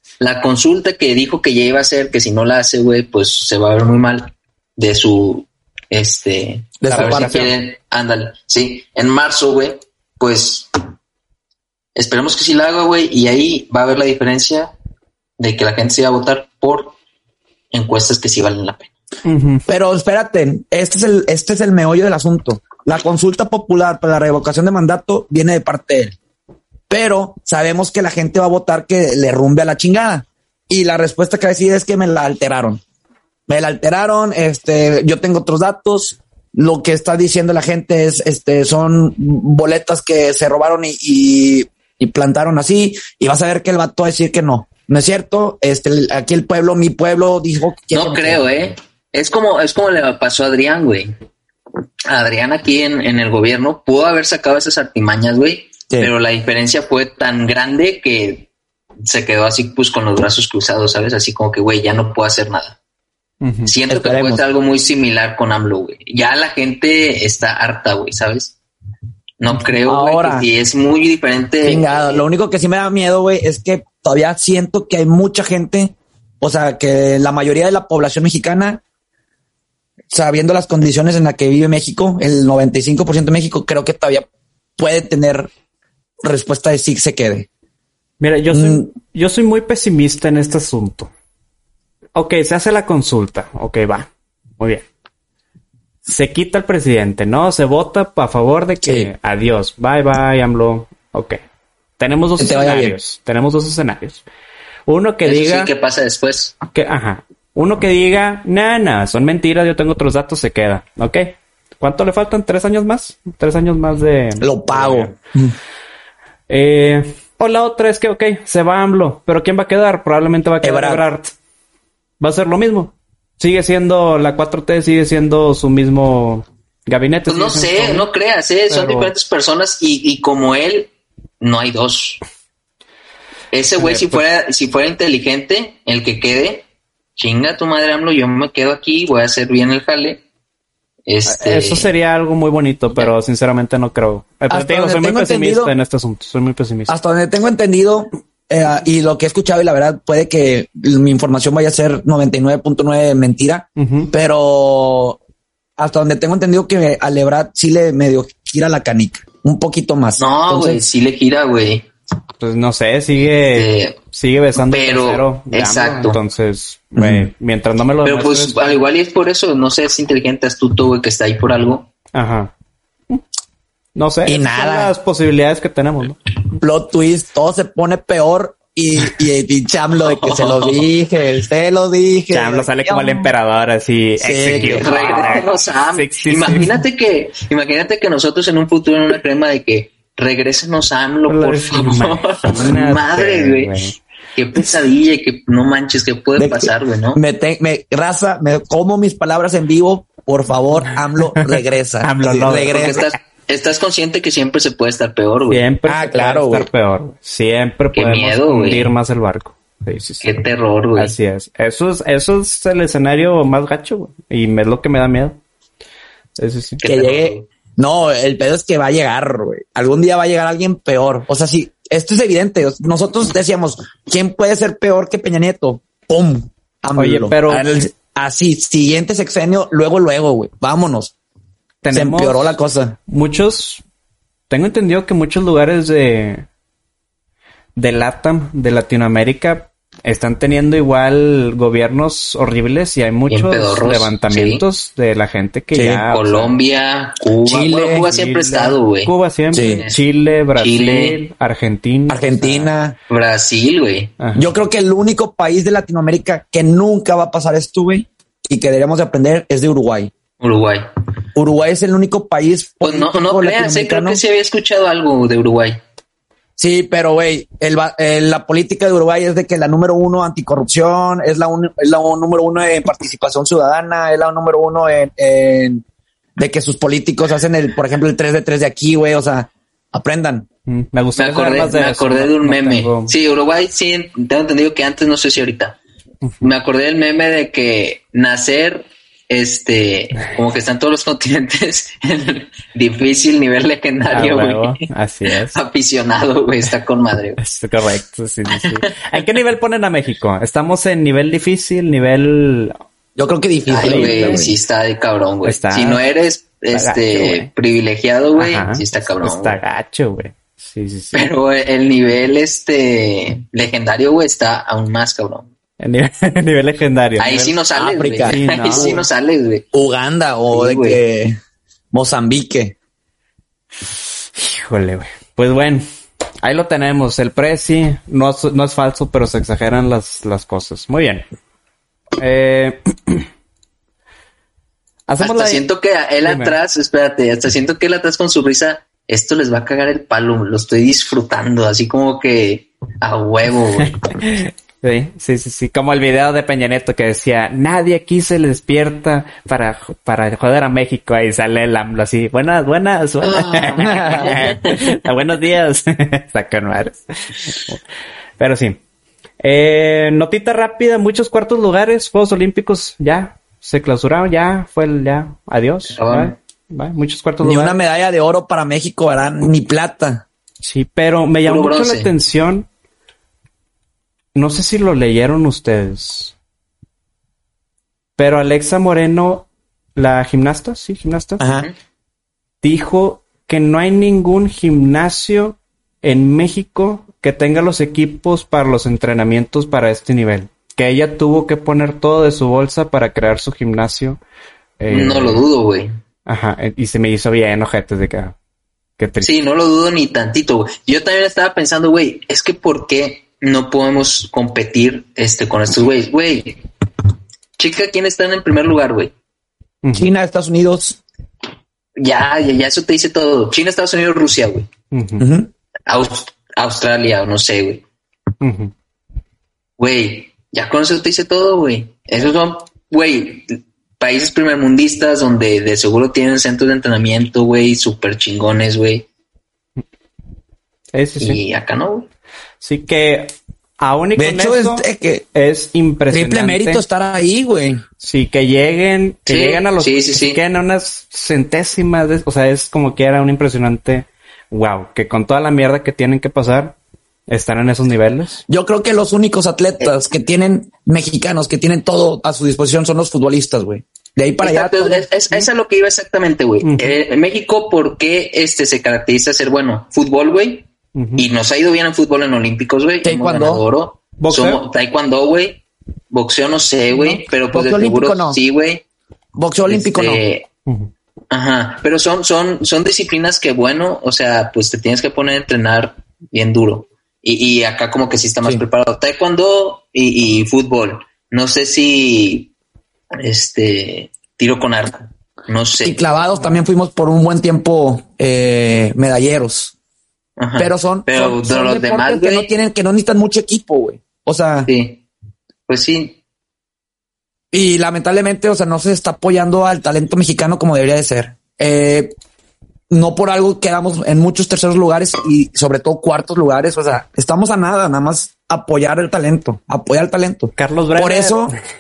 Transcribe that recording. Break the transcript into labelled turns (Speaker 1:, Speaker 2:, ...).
Speaker 1: la consulta que dijo que ya iba a hacer, que si no la hace, güey, pues se va a ver muy mal de su, este,
Speaker 2: De
Speaker 1: a
Speaker 2: su
Speaker 1: ver si
Speaker 2: parte.
Speaker 1: quieren, ándale, sí, en marzo, güey, pues esperemos que sí la haga, güey, y ahí va a haber la diferencia de que la gente se va a votar por encuestas que sí valen la pena.
Speaker 3: Ujú.
Speaker 2: Pero espérate, este es el, este es el meollo del asunto. La consulta popular para la revocación de mandato viene de parte de él. Pero sabemos que la gente va a votar que le rumbe a la chingada. Y la respuesta que va a decir es que me la alteraron. Me la alteraron, este, yo tengo otros datos. Lo que está diciendo la gente es, este, son boletas que se robaron y, y- y plantaron así. Y vas a ver que el vato va a decir que no. No es cierto. Este, el- aquí el pueblo, mi pueblo dijo que
Speaker 1: No creo, ¿eh? Es como, es como le pasó a Adrián, güey. Adrián aquí en, en el gobierno pudo haber sacado esas artimañas, güey, pero la diferencia fue tan grande que se quedó así, pues, con los brazos cruzados, ¿sabes? Así como que, güey, ya no puedo hacer nada.
Speaker 3: Ujú.
Speaker 1: Siento que
Speaker 2: Esperemos.
Speaker 1: puede ser algo muy similar con AMLO, güey. Ya la gente está harta, güey, ¿sabes? No creo, güey,
Speaker 2: Ahora.
Speaker 1: que si es muy diferente.
Speaker 2: Chingado. Lo único que sí me da miedo, güey, es que todavía siento que hay mucha gente, o sea, que la mayoría de la población mexicana, sabiendo las condiciones en las que vive México, el 95% de México, creo que todavía puede tener respuesta de sí se quede.
Speaker 3: Mira, yo soy,
Speaker 2: Mm.
Speaker 3: yo soy muy pesimista en este asunto. Ok, se hace la consulta. Ok, va. Muy bien. Se quita el presidente, ¿no? Se vota a favor de que
Speaker 2: Sí.
Speaker 3: adiós. Bye, bye, AMLO. Ok. Tenemos dos
Speaker 2: Que te vaya bien.
Speaker 3: escenarios. Tenemos dos escenarios. Uno que
Speaker 1: Eso
Speaker 3: diga...
Speaker 1: sí, ¿qué pasa después?
Speaker 3: Que, ajá. Uno que diga, nada, nada, son mentiras, yo tengo otros datos, se queda. ¿Ok? ¿Cuánto le faltan? ¿Tres años más? Tres años más de...
Speaker 2: Lo pago.
Speaker 3: Eh, o la otra es que, ok, se va AMLO, pero ¿quién va a quedar? Probablemente va a quedar
Speaker 2: Ebrard.
Speaker 3: Ebrard. Va a ser lo mismo. Sigue siendo, la 4T sigue siendo su mismo gabinete.
Speaker 1: Pues no
Speaker 3: sigue siendo
Speaker 1: sé,
Speaker 3: su-
Speaker 1: no creas, ¿eh? son
Speaker 3: Pero-
Speaker 1: diferentes personas y, y como él, no hay dos. Ese güey, si fuera, si fuera inteligente, el que quede, chinga tu madre, AMLO, yo me quedo aquí, voy a hacer bien el jale. Este,
Speaker 3: Ah, Eso sería algo muy bonito, pero sinceramente no creo. Eh, pero
Speaker 2: Hasta
Speaker 3: te digo,
Speaker 2: donde
Speaker 3: soy muy
Speaker 2: tengo
Speaker 3: pesimista
Speaker 2: entendido-
Speaker 3: en este asunto, soy muy pesimista.
Speaker 2: Hasta donde tengo entendido eh, y lo que he escuchado y la verdad puede que mi información vaya a ser 99.9 mentira,
Speaker 3: Ujú.
Speaker 2: pero hasta donde tengo entendido que a Lebrat sí le medio gira la canica, un poquito más.
Speaker 1: No,
Speaker 2: Entonces,
Speaker 1: güey, sí le gira, güey.
Speaker 3: Pues no sé, sigue,
Speaker 1: Este,
Speaker 3: sigue besando el
Speaker 1: pero,
Speaker 3: trasero de AMLO,
Speaker 1: exacto.
Speaker 3: entonces, güey, mientras no me lo
Speaker 1: Pero pues
Speaker 3: demuestres-
Speaker 1: al igual y es por eso, no sé, es inteligente, astuto, güey, que está ahí por algo.
Speaker 3: Ajá. No sé. esas
Speaker 2: Y
Speaker 3: son
Speaker 2: nada.
Speaker 3: las posibilidades que tenemos, ¿no?
Speaker 2: plot twist, todo se pone peor y, y, y Chamlo de que se lo dije, se lo dije.
Speaker 3: Ya, AMLO sale como el emperador así.
Speaker 1: eh,
Speaker 2: Sí,
Speaker 3: execute.
Speaker 2: que
Speaker 1: Regrésenos a AMLO.
Speaker 3: Sí, sí, sí.
Speaker 1: imagínate que, imagínate que nosotros en un futuro en una crema de que regrésenos a AMLO, por
Speaker 3: Pues,
Speaker 1: favor.
Speaker 3: imagínate,
Speaker 1: Madre, güey.
Speaker 3: güey.
Speaker 1: Qué pesadilla, y que no manches, que puede
Speaker 2: De que
Speaker 1: pasar, güey, ¿no?
Speaker 2: Me, te- me- raza, me como mis palabras en vivo. Por favor, AMLO regresa.
Speaker 3: AMLO, no,
Speaker 1: Porque
Speaker 2: regresa.
Speaker 1: estás, estás consciente que siempre se puede estar peor, güey.
Speaker 3: Siempre
Speaker 2: Ah,
Speaker 3: se puede
Speaker 2: claro,
Speaker 3: estar
Speaker 2: güey.
Speaker 3: peor. güey. Siempre
Speaker 1: Qué
Speaker 3: podemos
Speaker 1: miedo, güey.
Speaker 3: hundir más el barco. Sí, sí, sí.
Speaker 1: Qué terror, güey.
Speaker 3: Así es. Eso es, eso es el escenario más gacho, güey. Y me- es lo que me da miedo. Eso sí.
Speaker 2: Que llegue. No, el pedo es que va a llegar, güey. Algún día va a llegar alguien peor. O sea, sí, esto es evidente. Nosotros decíamos, ¿quién puede ser peor que Peña Nieto? ¡Pum! AMLO.
Speaker 3: Oye, pero-
Speaker 2: Al- así, siguiente sexenio, luego, luego, güey. Vámonos.
Speaker 3: Tenemos-
Speaker 2: Se empeoró la cosa.
Speaker 3: muchos, tengo entendido que muchos lugares de, de LATAM, de Latinoamérica, están teniendo igual gobiernos horribles y hay muchos
Speaker 1: pedorros,
Speaker 3: levantamientos de la gente que
Speaker 2: Sí.
Speaker 3: ya... o sea,
Speaker 1: Colombia, Cuba,
Speaker 2: Chile,
Speaker 1: bueno, Cuba siempre ha
Speaker 3: Chile,
Speaker 1: estado, güey.
Speaker 3: Cuba siempre.
Speaker 2: Sí.
Speaker 3: Chile, Brasil,
Speaker 1: Chile.
Speaker 3: Argentina.
Speaker 2: Argentina.
Speaker 1: Brasil, güey.
Speaker 3: Ajá.
Speaker 2: Yo creo que el único país de Latinoamérica que nunca va a pasar esto, güey, y que deberíamos de aprender es de Uruguay.
Speaker 1: Uruguay.
Speaker 2: Uruguay es el único país.
Speaker 1: Pues no, no
Speaker 2: político
Speaker 1: creas, eh, creo
Speaker 2: latinoamericano.
Speaker 1: que sí había escuchado algo de Uruguay.
Speaker 2: Sí, pero güey, el va- eh, la política de Uruguay es de que la número uno anticorrupción, es la, un- es la un- número uno en participación ciudadana, es la número uno en, en- de que sus políticos hacen el, por ejemplo, el 3 de 3 de aquí, güey, o sea, aprendan.
Speaker 3: Mm, Me
Speaker 1: Me
Speaker 3: gustaría saber
Speaker 1: acordé,
Speaker 3: más de
Speaker 1: me
Speaker 3: eso,
Speaker 1: acordé
Speaker 3: no-
Speaker 1: de un
Speaker 3: no
Speaker 1: meme.
Speaker 3: tengo-
Speaker 1: Sí, Uruguay, sí, tengo entendido que antes, no sé si ahorita. Me acordé del meme de que nacer, este, como que están todos los continentes en el difícil nivel
Speaker 3: Ah,
Speaker 1: legendario,
Speaker 3: huevo,
Speaker 1: güey.
Speaker 3: Así es.
Speaker 1: Aficionado, güey, está con madre. güey.
Speaker 3: Es correcto, sí, sí, sí. ¿En qué nivel ponen a México? Estamos en nivel difícil, nivel
Speaker 2: Yo creo que difícil.
Speaker 1: Ay,
Speaker 2: ahorita,
Speaker 1: güey,
Speaker 2: güey.
Speaker 1: sí está de cabrón, güey.
Speaker 3: Está-
Speaker 1: Si no eres,
Speaker 3: está gacho,
Speaker 1: este,
Speaker 3: güey.
Speaker 1: privilegiado, güey,
Speaker 3: Ajá,
Speaker 1: sí está cabrón.
Speaker 3: Está
Speaker 1: güey.
Speaker 3: gacho, güey. Sí, sí, sí.
Speaker 1: Pero el nivel, este, legendario, güey, está aún más cabrón.
Speaker 3: A nivel, a nivel legendario.
Speaker 1: Ahí
Speaker 3: Nivel-
Speaker 1: sí no sales, güey.
Speaker 2: África.
Speaker 3: Sí, no,
Speaker 1: Ahí sí
Speaker 3: güey.
Speaker 1: no sales, güey.
Speaker 2: Uganda o
Speaker 1: Sí,
Speaker 2: de
Speaker 1: güey.
Speaker 2: que Mozambique.
Speaker 3: Híjole, güey. Pues bueno, ahí lo tenemos. El preci no es, no es falso, pero se exageran las, las cosas. Muy bien. Eh, hacemos
Speaker 1: Hasta
Speaker 3: la...
Speaker 1: siento que a- él
Speaker 3: Dime.
Speaker 1: atrás, espérate, hasta siento que él atrás con su risa, esto les va a cagar el palo, lo estoy disfrutando, así como que a huevo, güey.
Speaker 3: Sí, sí, sí, sí. Como el video de Peña Nieto que decía, nadie aquí se le despierta para, para joder a México. Ahí sale el AMLO así, buenas, buenas, buenas. buenos días. Sacan madres. Pero sí. Eh, notita rápida, muchos cuartos lugares, Juegos Olímpicos ya se clausuraron, ya fue el, ya, adiós.
Speaker 1: Acabaron.
Speaker 3: Bye, bye. Muchos cuartos
Speaker 2: Ni
Speaker 3: lugares.
Speaker 2: una medalla de oro para México, ¿verdad? Ni plata.
Speaker 3: Sí, pero me llamó
Speaker 1: Puro
Speaker 3: mucho la
Speaker 1: bronce.
Speaker 3: atención. No sé si lo leyeron ustedes. Pero Alexa Moreno, la gimnasta, sí, gimnasta,
Speaker 2: Ajá.
Speaker 3: dijo que no hay ningún gimnasio en México que tenga los equipos para los entrenamientos para este nivel. Que ella tuvo que poner todo de su bolsa para crear su gimnasio. eh,
Speaker 1: No lo dudo, güey.
Speaker 3: Ajá, eh, y se me hizo bien ojetes de que... ah, Qué triste.
Speaker 1: Sí, no lo dudo ni tantito, güey. Yo también estaba pensando, güey, es que ¿por qué no podemos competir este con estos güeyes? Güey, chica, ¿quién está en el primer lugar, güey?
Speaker 3: Ujú,
Speaker 2: China, Estados Unidos.
Speaker 1: Ya, ya, ya, eso te dice todo. China, Estados Unidos, Rusia, güey.
Speaker 3: ujú,
Speaker 2: Ujú.
Speaker 1: Aus- Australia, o no sé, güey.
Speaker 3: ujú.
Speaker 1: Güey, ya con eso te dice todo, güey. Esos son, güey, países primermundistas donde de seguro tienen centros de entrenamiento, güey, súper chingones, güey.
Speaker 3: Sí, sí, sí.
Speaker 1: Y acá no, güey.
Speaker 3: Así que, aún y
Speaker 2: De
Speaker 3: con
Speaker 2: hecho,
Speaker 3: eso,
Speaker 2: es de que
Speaker 3: es impresionante.
Speaker 2: triple mérito estar ahí, güey.
Speaker 3: Sí, que lleguen, que
Speaker 1: Sí,
Speaker 3: lleguen a los,
Speaker 1: sí, sí, sí.
Speaker 3: que queden a unas centésimas, de- o sea, es como que era un impresionante, wow, que con toda la mierda que tienen que pasar, están en esos niveles.
Speaker 2: Yo creo que los únicos atletas que tienen mexicanos que tienen todo a su disposición son los futbolistas, güey. De ahí para allá.
Speaker 1: Exacto, es, es- es a lo que iba exactamente, güey.
Speaker 3: Ujú.
Speaker 1: Eh, México, ¿por qué este, se caracteriza a ser, bueno, fútbol, güey? Y nos ha ido bien en fútbol en Olímpicos, güey. Hemos
Speaker 2: Taekwondo.
Speaker 1: ganado oro.
Speaker 3: Boxeo.
Speaker 1: Somos- taekwondo, güey. Boxeo no sé, güey. Pero pues de
Speaker 2: Boxeo olímpico
Speaker 1: seguro
Speaker 2: no.
Speaker 1: sí, güey.
Speaker 2: Boxeo olímpico
Speaker 1: Este,
Speaker 3: Ujú.
Speaker 1: Ajá. Pero son, son, son disciplinas que, bueno, o sea, pues te tienes que poner a entrenar bien duro. Y, y acá como que sí está más
Speaker 2: Sí.
Speaker 1: preparado. Taekwondo y, y fútbol. No sé si este tiro con arco. No
Speaker 2: no.
Speaker 1: sé.
Speaker 2: Y clavados también fuimos por un buen tiempo eh, medalleros.
Speaker 1: Ajá.
Speaker 2: Pero son,
Speaker 1: Ah, pero
Speaker 2: son-
Speaker 1: de
Speaker 2: son
Speaker 1: los
Speaker 2: deportes
Speaker 1: demás,
Speaker 2: que no
Speaker 1: güey,
Speaker 2: tienen, que no necesitan mucho equipo, güey. O sea,
Speaker 1: sí. Pues sí,
Speaker 2: Y lamentablemente, o sea, no se está apoyando al talento mexicano como debería de ser. Eh, no por algo quedamos en muchos terceros lugares y sobre todo cuartos lugares. O sea, estamos a nada, nada más apoyar el talento, apoyar el talento.
Speaker 3: Carlos Bremer.
Speaker 2: Por eso,